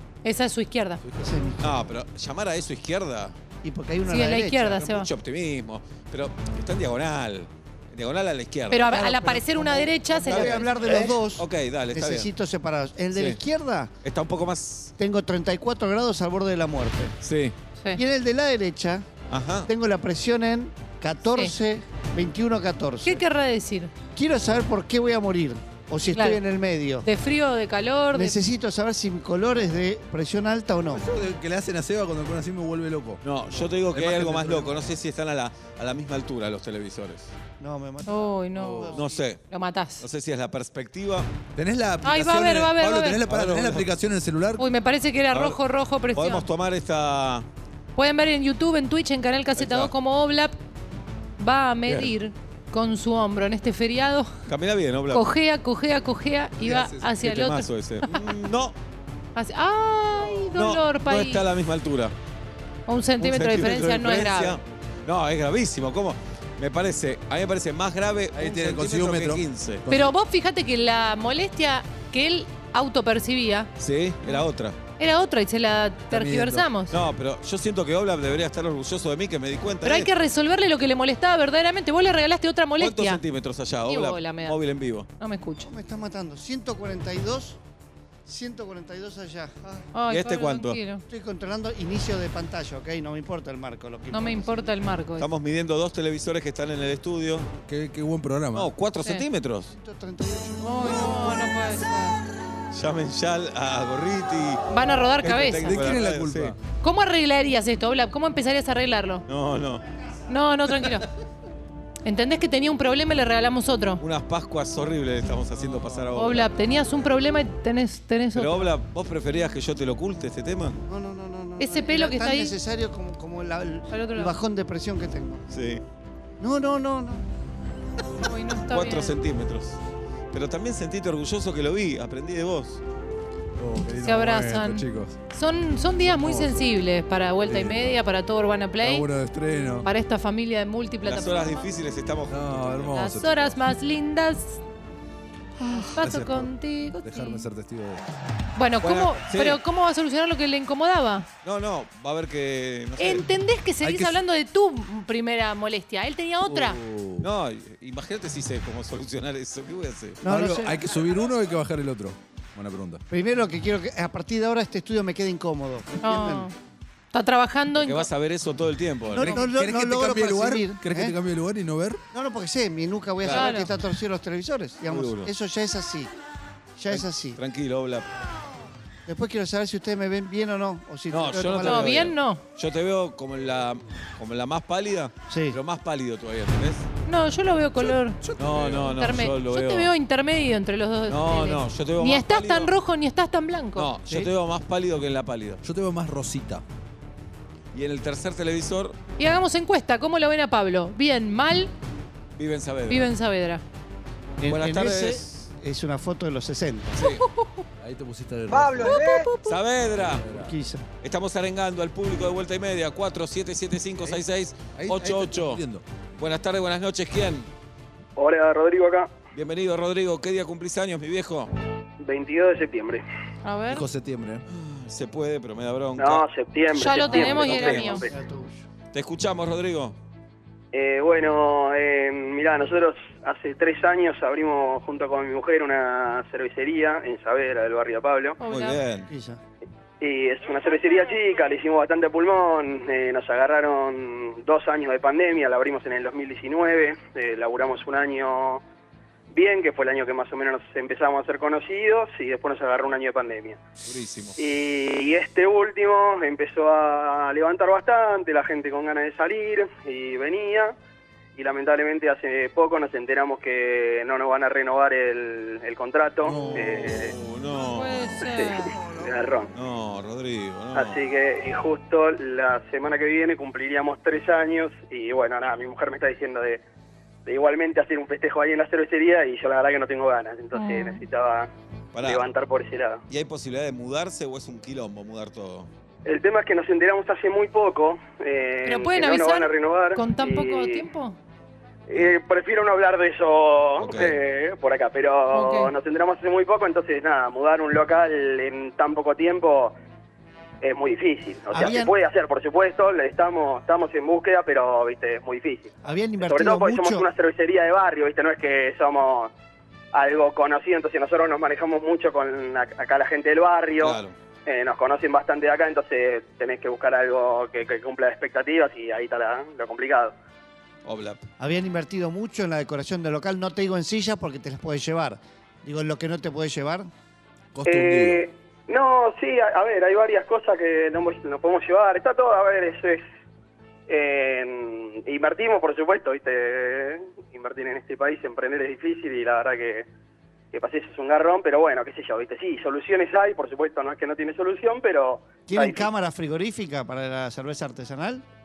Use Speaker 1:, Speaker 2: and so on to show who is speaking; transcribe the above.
Speaker 1: Esa es su izquierda.
Speaker 2: ese es mi-
Speaker 3: No, pero llamar a eso izquierda,
Speaker 2: y porque hay uno
Speaker 1: Sí, a la
Speaker 2: a la, derecha.
Speaker 1: izquierda,
Speaker 3: es
Speaker 1: se va.
Speaker 3: mucho optimismo. Pero está en diagonal. En diagonal a la izquierda.
Speaker 1: Pero a- al aparecer una derecha se
Speaker 2: Voy
Speaker 1: le...
Speaker 2: a hablar de los
Speaker 3: ¿Eh?
Speaker 2: dos.
Speaker 3: Ok, dale, está bien.
Speaker 2: Necesito separados. El de la
Speaker 3: Sí.
Speaker 2: izquierda,
Speaker 3: Está un poco más.
Speaker 2: tengo 34 grados al borde de la muerte.
Speaker 3: Sí.
Speaker 2: Y
Speaker 1: Sí.
Speaker 2: en el de la derecha,
Speaker 3: Ajá.
Speaker 2: tengo la presión en 14, 21, 14.
Speaker 1: ¿Qué querrá decir?
Speaker 2: Quiero saber por qué voy a morir o si
Speaker 1: Claro.
Speaker 2: estoy en el medio.
Speaker 1: ¿De frío, de calor? De...
Speaker 2: Necesito saber si mi color es de presión alta o no.
Speaker 4: Eso de- que le hacen a Seba cuando el así me vuelve loco.
Speaker 3: No, yo te digo que
Speaker 4: Imagen
Speaker 3: hay algo
Speaker 4: del
Speaker 3: más
Speaker 4: programa.
Speaker 3: loco. No sé si están a la, a la misma altura los televisores.
Speaker 2: No, me mató.
Speaker 1: Uy, no.
Speaker 3: No sé.
Speaker 1: Lo matás.
Speaker 3: No sé si es la perspectiva.
Speaker 4: ¿Tenés
Speaker 1: Ay,
Speaker 4: la aplicación?
Speaker 1: va a haber,
Speaker 4: en-
Speaker 1: va a haber,
Speaker 4: Pablo,
Speaker 1: va a haber.
Speaker 4: ¿tenés la, pará,
Speaker 3: Ahora
Speaker 4: tenés la
Speaker 3: vamos a-
Speaker 4: aplicación en el celular?
Speaker 1: Uy, me parece que era
Speaker 3: Ahora,
Speaker 1: rojo, rojo, presión.
Speaker 3: Podemos tomar esta.
Speaker 1: Pueden ver en YouTube, en Twitch, en Canal Caseta
Speaker 3: Ahí
Speaker 1: 2,
Speaker 3: está.
Speaker 1: como Oblap va a medir con su hombro en este feriado.
Speaker 3: Camina bien, Oblap.
Speaker 1: Cojea, cojea, cojea y va hacia
Speaker 3: Qué
Speaker 1: el otro.
Speaker 3: temazo ese. Mm, No,
Speaker 1: Hacia- ¡Ay,
Speaker 3: no,
Speaker 1: dolor,
Speaker 3: no
Speaker 1: país!
Speaker 3: está a la misma altura.
Speaker 1: Un centímetro, de diferencia no es grave.
Speaker 3: No, es gravísimo. ¿Cómo? Me parece, a mí me parece más grave
Speaker 4: Ahí
Speaker 3: un
Speaker 4: tiene,
Speaker 3: centímetro
Speaker 4: consiguió
Speaker 3: que
Speaker 4: un
Speaker 3: 15.
Speaker 1: Pero vos fíjate que la molestia que él autopercibía
Speaker 3: Sí, era otra.
Speaker 1: era otra y se la tergiversamos.
Speaker 3: No, pero yo siento que Oblap debería estar orgulloso de mí, que me di cuenta.
Speaker 1: Pero hay
Speaker 3: de
Speaker 1: que
Speaker 3: esto.
Speaker 1: resolverle lo que le molestaba verdaderamente. Vos le regalaste otra
Speaker 3: ¿Cuántos
Speaker 1: molestia.
Speaker 3: centímetros allá,
Speaker 1: Ni
Speaker 3: Oblap?
Speaker 1: bola me da.
Speaker 3: Móvil en vivo.
Speaker 1: No me escucha.
Speaker 2: Me está matando. 142 142 allá. Ah,
Speaker 1: Ay,
Speaker 3: ¿Y este
Speaker 1: Pablo,
Speaker 3: cuánto?
Speaker 1: tranquilo.
Speaker 2: estoy controlando inicio de pantalla, ¿ok? No me importa el marco. Lo que
Speaker 1: No me importa el marco.
Speaker 3: Estamos midiendo dos televisores que están en el estudio.
Speaker 4: Qué, qué buen programa.
Speaker 3: No, 4
Speaker 1: Sí.
Speaker 3: centímetros.
Speaker 2: 138.
Speaker 1: Ay, no, no puede ser.
Speaker 3: Llamen ya a Gorriti.
Speaker 1: Van a rodar
Speaker 3: Gente
Speaker 1: cabeza.
Speaker 3: técnica
Speaker 4: ¿De quién es la
Speaker 3: radio,
Speaker 4: culpa?
Speaker 3: sí.
Speaker 1: ¿Cómo arreglarías esto, Oblap? ¿Cómo empezarías a arreglarlo?
Speaker 3: No, no.
Speaker 1: No, no, tranquilo. ¿Entendés que tenía un problema y le regalamos otro?
Speaker 3: Unas Pascuas horribles le estamos haciendo pasar a vos.
Speaker 1: Oblap, tenías un problema y tenés, tenés
Speaker 3: Pero
Speaker 1: otro.
Speaker 3: Obla, ¿vos preferías que yo te lo oculte este tema?
Speaker 2: No, no, no, no, no.
Speaker 1: Ese
Speaker 2: no,
Speaker 1: pelo
Speaker 2: era
Speaker 1: que
Speaker 2: tan
Speaker 1: está ahí.
Speaker 2: necesario como, como la- el,
Speaker 1: Para el otro
Speaker 2: el
Speaker 1: lado.
Speaker 2: bajón de presión que tengo.
Speaker 3: Sí.
Speaker 2: No, no, no, no.
Speaker 1: Uy, no está
Speaker 3: 4
Speaker 1: bien.
Speaker 3: centímetros. Pero también sentiste orgulloso que lo vi, aprendí de vos.
Speaker 4: Oh, qué lindo
Speaker 1: Se abrazan.
Speaker 4: momento, chicos.
Speaker 1: Son, son días muy sensibles para Vuelta y
Speaker 4: Sí.
Speaker 1: Media, para todo Urbana Play,
Speaker 4: Laburo de estreno.
Speaker 1: para esta familia de múltiples
Speaker 3: Las horas difíciles estamos
Speaker 4: No, hermoso.
Speaker 1: Las
Speaker 4: chicos.
Speaker 1: horas más lindas.
Speaker 4: Gracias
Speaker 1: Paso
Speaker 4: por
Speaker 1: contigo.
Speaker 4: Dejarme ser testigo de esto.
Speaker 1: Bueno, ¿cómo,
Speaker 3: Bueno, sí.
Speaker 1: pero ¿cómo va a solucionar lo que le incomodaba?
Speaker 3: No, no, va a haber que. No, sé.
Speaker 1: ¿Entendés que seguís
Speaker 4: que-
Speaker 1: hablando de tu primera molestia? Él tenía otra.
Speaker 4: Uh.
Speaker 3: no imagínate si sé cómo solucionar eso. ¿Qué voy a hacer?
Speaker 2: No,
Speaker 4: Pablo,
Speaker 2: no sé.
Speaker 4: ¿hay que subir uno o hay que bajar el otro? Buena pregunta.
Speaker 2: Primero que quiero que a partir de ahora este estudio me quede incómodo. ¿me
Speaker 1: No.
Speaker 2: entienden?
Speaker 1: Está trabajando
Speaker 3: Que
Speaker 1: en.
Speaker 3: vas a ver eso todo el tiempo.
Speaker 2: No,
Speaker 3: ¿verdad?
Speaker 2: no, no, no
Speaker 4: que te
Speaker 2: logro
Speaker 4: cambie de lugar?
Speaker 2: percibir,
Speaker 4: ¿Querés que
Speaker 2: ¿eh?
Speaker 4: te cambie de lugar y no ver?
Speaker 2: No, no, porque sé, mi nuca voy a saber
Speaker 1: Claro.
Speaker 2: que está torcido los televisores. Digamos,
Speaker 3: Muy duro.
Speaker 2: eso ya es así. Ya es así.
Speaker 3: Tranquilo, Obla.
Speaker 2: Después quiero saber si ustedes me ven bien o no. O si
Speaker 3: No,
Speaker 2: tengo que
Speaker 3: yo no
Speaker 2: tomar
Speaker 3: te
Speaker 2: la-
Speaker 1: No,
Speaker 3: veo
Speaker 1: bien no.
Speaker 3: Yo te veo como la, como la más pálida,
Speaker 2: Sí.
Speaker 3: pero más pálido todavía, ¿entendés?
Speaker 1: No, yo lo veo color.
Speaker 3: No, no, no,
Speaker 1: interme-
Speaker 3: yo
Speaker 1: yo,
Speaker 3: lo veo.
Speaker 1: te veo intermedio entre los dos.
Speaker 3: No,
Speaker 1: teles.
Speaker 3: no, yo te veo
Speaker 1: Ni
Speaker 3: más
Speaker 1: estás tan
Speaker 3: pálido.
Speaker 1: rojo ni estás tan blanco.
Speaker 3: No, yo
Speaker 2: ¿Sí?
Speaker 3: te veo más pálido que en la pálida.
Speaker 4: Yo te veo más rosita.
Speaker 3: Y en el tercer televisor,
Speaker 1: Y hagamos encuesta. ¿Cómo lo ven a Pablo? Bien, mal,
Speaker 3: viven Saavedra.
Speaker 1: vive en Saavedra.
Speaker 2: En-
Speaker 3: Buenas
Speaker 2: en
Speaker 3: tardes.
Speaker 2: ese Es una foto de los 60.
Speaker 4: Ahí te pusiste de
Speaker 5: Pablo, ¿eh?
Speaker 3: Saavedra.
Speaker 2: Quizá.
Speaker 3: Estamos arengando al público de vuelta y media. 47756688. Buenas tardes, buenas noches. ¿Quién?
Speaker 6: Hola, Rodrigo acá.
Speaker 3: Bienvenido, Rodrigo. ¿Qué día cumplís años, mi viejo?
Speaker 6: 22 de septiembre.
Speaker 1: A ver.
Speaker 4: Dijo septiembre. ¿eh?
Speaker 3: Se puede, pero me da bronca.
Speaker 6: No, septiembre.
Speaker 1: Ya lo
Speaker 6: septiembre,
Speaker 1: tenemos y
Speaker 6: no
Speaker 1: era
Speaker 6: sé,
Speaker 1: mío.
Speaker 6: no sé.
Speaker 2: Era tuyo.
Speaker 3: Te escuchamos, Rodrigo.
Speaker 6: Eh, bueno, eh, mirá, nosotros hace tres años abrimos junto con mi mujer una cervecería en Saavedra, del barrio de Pablo.
Speaker 3: Muy
Speaker 1: Hola.
Speaker 3: bien.
Speaker 2: Quizá.
Speaker 6: Y es una cervecería chica, le hicimos bastante pulmón, eh, nos agarraron dos años de pandemia, la abrimos en el 2019, eh, laburamos un año bien, que fue el año que más o menos nos empezamos a ser conocidos, y después nos agarró un año de pandemia.
Speaker 3: Durísimo.
Speaker 6: Y este último empezó a levantar bastante, la gente con ganas de salir y venía. Y lamentablemente hace poco nos enteramos que no nos van a renovar el, el contrato.
Speaker 3: No,
Speaker 6: eh,
Speaker 3: no.
Speaker 1: Puede
Speaker 6: sí,
Speaker 1: ser.
Speaker 6: de garrón.
Speaker 3: No, Rodrigo. no.
Speaker 6: Así que y justo la semana que viene cumpliríamos tres años y bueno, nada, mi mujer me está diciendo de, de igualmente hacer un festejo ahí en la cervecería y yo la verdad que no tengo ganas, entonces
Speaker 1: Mm.
Speaker 6: necesitaba
Speaker 3: Pará.
Speaker 6: levantar por ese lado.
Speaker 3: ¿Y hay posibilidad de mudarse o es un quilombo mudar todo?
Speaker 6: El tema es que nos enteramos hace muy poco. eh,
Speaker 1: ¿Pero pueden
Speaker 6: que no nos
Speaker 1: avisar
Speaker 6: van a renovar.
Speaker 1: ¿Con tan
Speaker 6: y,
Speaker 1: poco tiempo?
Speaker 6: eh, prefiero no hablar de eso
Speaker 3: Ok.
Speaker 6: eh, por acá, pero
Speaker 1: Ok.
Speaker 6: nos enteramos hace muy poco, entonces nada, mudar un local en tan poco tiempo es muy difícil. O sea, se
Speaker 2: Habían-
Speaker 6: puede hacer, por supuesto, le estamos estamos en búsqueda, pero viste, es muy difícil.
Speaker 2: Habían
Speaker 6: Sobre todo
Speaker 2: invertido
Speaker 6: porque
Speaker 2: mucho.
Speaker 6: somos una cervecería de barrio, viste, no es que somos algo conocido, entonces nosotros nos manejamos mucho con ac- acá la gente del barrio.
Speaker 3: Claro.
Speaker 6: Eh, nos conocen bastante de acá, entonces tenés que buscar algo que, que cumpla expectativas y ahí está la- lo complicado.
Speaker 3: Oblap.
Speaker 2: Habían invertido mucho en la decoración del local. No te digo en sillas porque te las puedes llevar. Digo, en lo que no te puedes llevar.
Speaker 4: Costo
Speaker 6: Eh, no, sí, a, a ver, hay varias cosas que no, hemos- no podemos llevar. Está todo, a ver, eso es. eh, invertimos, por supuesto, ¿viste? Invertir en este país, emprender es difícil y la verdad que, que pasé eso es un garrón, pero bueno, qué sé yo, ¿viste? Sí, soluciones hay, por supuesto, no es que no tiene solución, pero. está
Speaker 2: ¿Tienen
Speaker 6: difícil.
Speaker 2: cámara frigorífica para la cerveza artesanal?